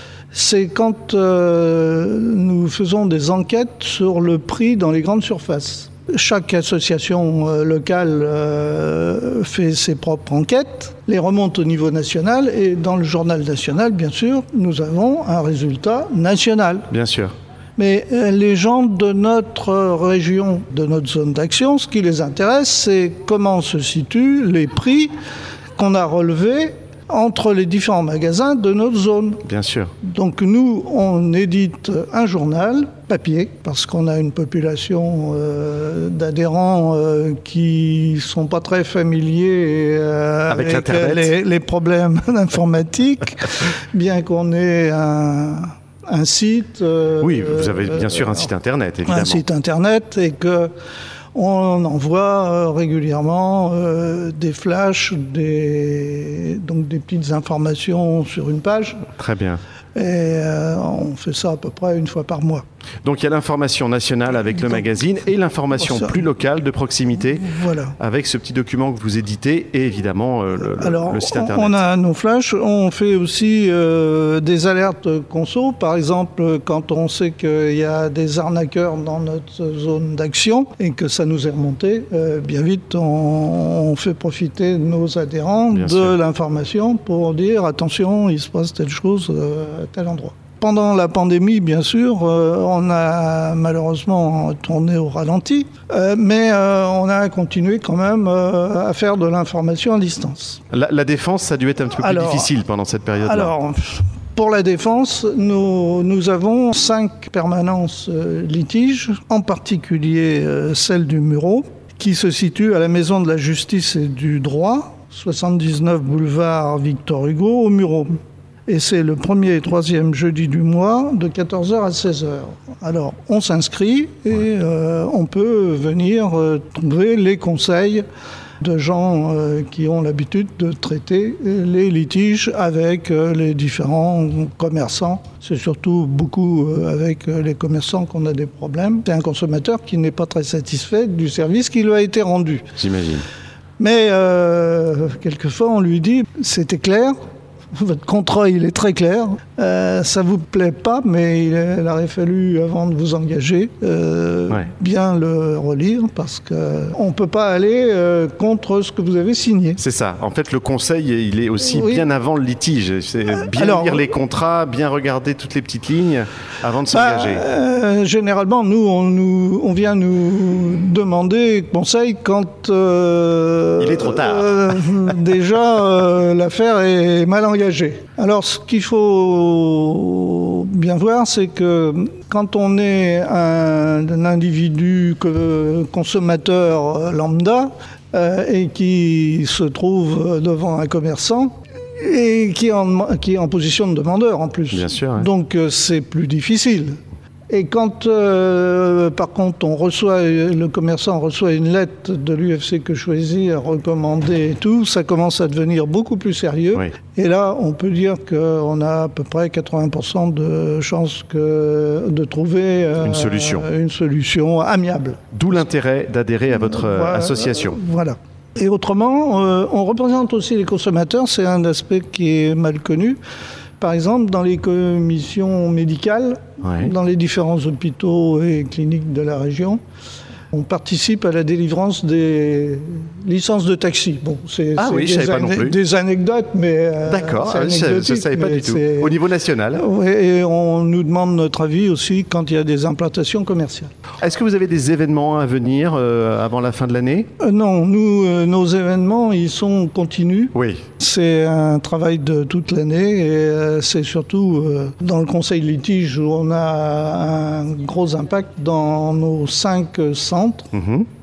c'est quand euh, nous faisons des enquêtes sur le prix dans les grandes surfaces. Chaque association euh, locale euh, fait ses propres enquêtes, les remonte au niveau national et dans le journal national, bien sûr, nous avons un résultat national. Bien sûr. Mais les gens de notre région, de notre zone d'action, ce qui les intéresse, c'est comment se situent les prix qu'on a relevés entre les différents magasins de notre zone. Bien sûr. Donc nous, on édite un journal papier parce qu'on a une population euh, d'adhérents euh, qui sont pas très familiers euh, avec, les, problèmes informatiques, bien qu'on ait un, un site. oui, vous avez bien sûr un site internet, évidemment. Un site internet et que on envoie euh, régulièrement euh, des flashs, des, donc des petites informations sur une page. Très bien. Et euh, on fait ça à peu près une fois par mois. Donc il y a l'information nationale avec le magazine et l'information plus locale de proximité voilà. avec ce petit document que vous éditez et évidemment euh, le, site internet. On a nos flashs, on fait aussi euh, des alertes conso. Par exemple, quand on sait qu'il y a des arnaqueurs dans notre zone d'action et que ça nous est remonté, euh, bien vite on, fait profiter nos adhérents de l'information pour dire attention, il se passe telle chose à tel endroit. Pendant la pandémie, bien sûr, euh, on a malheureusement tourné au ralenti, euh, mais euh, on a continué quand même à faire de l'information à distance. La, défense, ça a dû être un petit peu plus difficile pendant cette période-là. Alors, pour la défense, nous, nous avons cinq permanences litiges, en particulier celle du Muro, qui se situe à la Maison de la Justice et du Droit, 79 boulevard Victor Hugo, au Muro et c'est le premier et troisième jeudi du mois de 14h à 16h. Alors on s'inscrit et euh, on peut venir euh, trouver les conseils de gens euh, qui ont l'habitude de traiter les litiges avec les différents commerçants. C'est surtout beaucoup avec les commerçants qu'on a des problèmes. C'est un consommateur qui n'est pas très satisfait du service qui lui a été rendu. J'imagine. Mais quelquefois on lui dit c'était clair, votre contrat, il est très clair. Euh, ça vous plaît pas, mais il, aurait fallu, avant de vous engager, euh, bien le relire parce qu'on ne peut pas aller euh, contre ce que vous avez signé. C'est ça. En fait, le conseil, il est aussi bien avant le litige. C'est bien lire les contrats, bien regarder toutes les petites lignes avant de bah, s'engager. généralement, nous on, nous, on vient nous demander conseil quand... il est trop tard. déjà, l'affaire est mal engagée voyager. Alors, ce qu'il faut bien voir, c'est que quand on est un, individu consommateur lambda euh, et qui se trouve devant un commerçant, et qui est, en, qui est en position de demandeur en plus. Bien sûr. Donc euh, c'est plus difficile. Et quand, euh, par contre, on reçoit, le commerçant reçoit une lettre de l'UFC que choisir, recommandée et tout, ça commence à devenir beaucoup plus sérieux. Et là, on peut dire qu'on a à peu près 80% de chances que, de trouver euh, une, solution. une solution amiable. D'où l'intérêt d'adhérer à votre association. Voilà. Et autrement, euh, on représente aussi les consommateurs, c'est un aspect qui est mal connu. Par exemple, dans les commissions médicales, dans les différents hôpitaux et cliniques de la région, on participe à la délivrance des licences de taxi. Bon, c'est ah des, anecdotes, mais. Euh, D'accord, je ne savais pas du tout. Au niveau national Oui, et on nous demande notre avis aussi quand il y a des implantations commerciales. Est-ce que vous avez des événements à venir euh, avant la fin de l'année? Euh, Non, nous, nos événements, ils sont continus. Oui. C'est un travail de toute l'année et c'est surtout dans le conseil litige où on a un gros impact dans nos cinq centres Mhm.